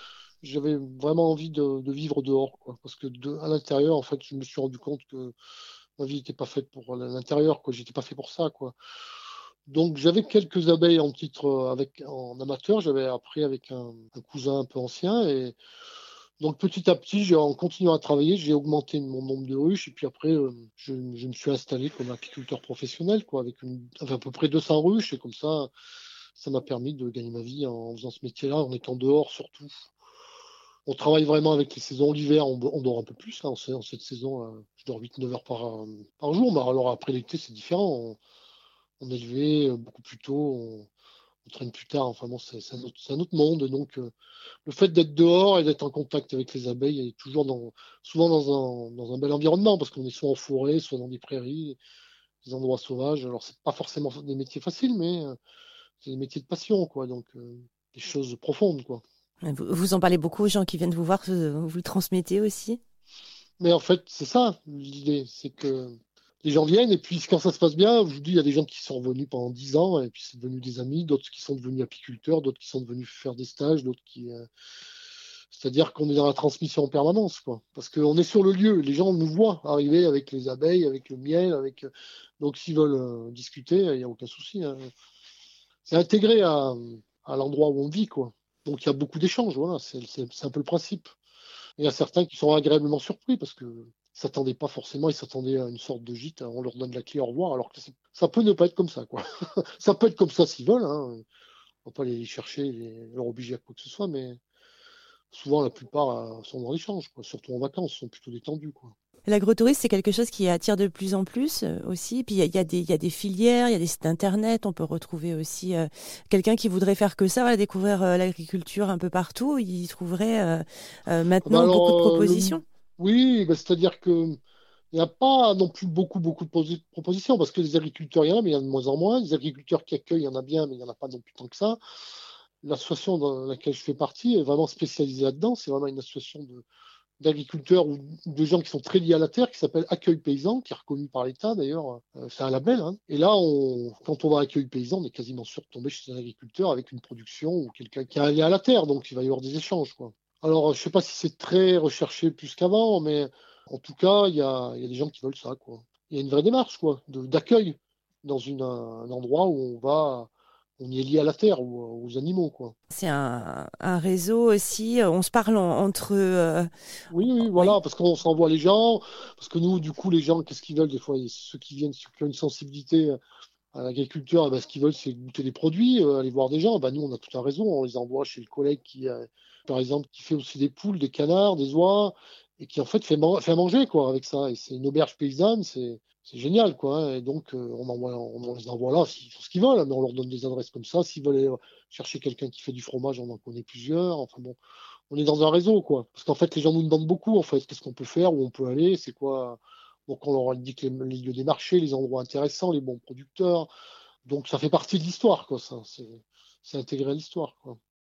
j'avais vraiment envie de, vivre dehors, quoi. Parce que à l'intérieur, en fait, je me suis rendu compte que ma vie n'était pas faite pour l'intérieur, quoi. J'étais pas fait pour ça, quoi. Donc j'avais quelques abeilles en titre euh, avec en amateur, j'avais appris avec un, cousin un peu ancien et donc petit à petit, en continuant à travailler, j'ai augmenté mon nombre de ruches et puis après je, me suis installé comme apiculteur professionnel quoi avec à peu près 200 ruches et comme ça ça m'a permis de gagner ma vie en faisant ce métier-là, en étant dehors surtout. On travaille vraiment avec les saisons. L'hiver, on, dort un peu plus. Hein, en, cette saison, euh, je dors 8-9 heures par, par, jour. Mais alors après l'été, c'est différent. On, est levé euh, beaucoup plus tôt, on, traîne plus tard. Enfin bon, c'est un, autre monde. Donc euh, le fait d'être dehors et d'être en contact avec les abeilles est toujours dans, souvent dans un, dans un bel environnement parce qu'on est soit en forêt, soit dans des prairies, des endroits sauvages. Alors c'est pas forcément des métiers faciles, mais c'est des métiers de passion, quoi. Donc, euh, des choses profondes, quoi. Vous en parlez beaucoup aux gens qui viennent vous voir, vous le transmettez aussi? Mais en fait, c'est ça l'idée, c'est que les gens viennent et puis quand ça se passe bien, je vous dis, il y a des gens qui sont revenus pendant 10 ans et puis c'est devenu des amis, d'autres qui sont devenus apiculteurs, d'autres qui sont devenus faire des stages, d'autres qui. Euh, c'est-à-dire qu'on est dans la transmission en permanence, quoi. Parce qu'on est sur le lieu, les gens nous voient arriver avec les abeilles, avec le miel, avec. Donc s'ils veulent euh, discuter, il n'y a aucun souci. Hein c'est intégré à, l'endroit où on vit, quoi. Donc il y a beaucoup d'échanges, voilà, c'est un peu le principe. Il y a certains qui sont agréablement surpris parce que s'attendaient pas forcément, ils s'attendaient à une sorte de gîte, on leur donne la clé au revoir, alors que ça peut ne pas être comme ça, quoi. ça peut être comme ça s'ils veulent, hein. on va pas les chercher, les, leur obliger à quoi que ce soit, mais souvent la plupart euh, sont dans l'échange, surtout en vacances, sont plutôt détendus, quoi. L'agrotourisme, c'est quelque chose qui attire de plus en plus euh, aussi. Puis il y, y, a des filières, il y a des sites internet. On peut retrouver aussi euh, quelqu'un qui voudrait faire que ça, voilà, découvrir euh, l'agriculture un peu partout. Il trouverait maintenant bah beaucoup de propositions. Oui, bah, c'est-à-dire que il n'y a pas non plus beaucoup, beaucoup de propositions parce que les agriculteurs, il y en a, mais il y en a de moins en moins. Les agriculteurs qui accueillent, il y en a bien, mais il n'y en a pas non plus tant que ça. L'association dans laquelle je fais partie est vraiment spécialisée là-dedans. C'est vraiment une association de, d'agriculteurs ou de gens qui sont très liés à la terre, qui s'appelle Accueil Paysan, qui est reconnu par l'État d'ailleurs. Euh, c'est un label. Hein. Et là, quand on va à Accueil Paysan, on est quasiment sûr de tomber chez un agriculteur avec une production ou quelqu'un qui est lié à la terre, donc il va y avoir des échanges. Alors, je ne sais pas si c'est très recherché plus qu'avant, mais en tout cas, il y a, a, des gens qui veulent ça. Il y a une vraie démarche quoi, d'accueil dans un endroit où on va on y est lié à la terre ou aux animaux. quoi. C'est un, réseau aussi, on se parle entre... Euh, oui, oui, voilà, parce qu'on s'envoie les gens, parce que nous, du coup, les gens, qu'est-ce qu'ils veulent des fois Ceux qui viennent, ceux qui ont une sensibilité à l'agriculture, eh ben, ce qu'ils veulent, c'est goûter des produits, euh, aller voir des gens. Ben, nous, on a tout un réseau, on les envoie chez le collègue qui, par exemple, qui fait aussi des poules, des canards, des oies, et qui en fait fait, manger quoi avec ça. Et c'est une auberge paysanne, c'est génial, quoi. Hein. Et donc, euh, on, envoie, on les envoie là, s'ils font ce qu'ils veulent, hein, mais on leur donne des adresses comme ça. S'ils veulent aller chercher quelqu'un qui fait du fromage, on en connaît plusieurs. Enfin bon, on est dans un réseau, quoi. Parce qu'en fait, les gens nous demandent beaucoup, en fait, qu'est-ce qu'on peut faire, où on peut aller, c'est quoi. Donc, on leur indique les, les, lieux des marchés, les endroits intéressants, les bons producteurs. Donc, ça fait partie de l'histoire, quoi, ça. C'est intégré à l'histoire, quoi.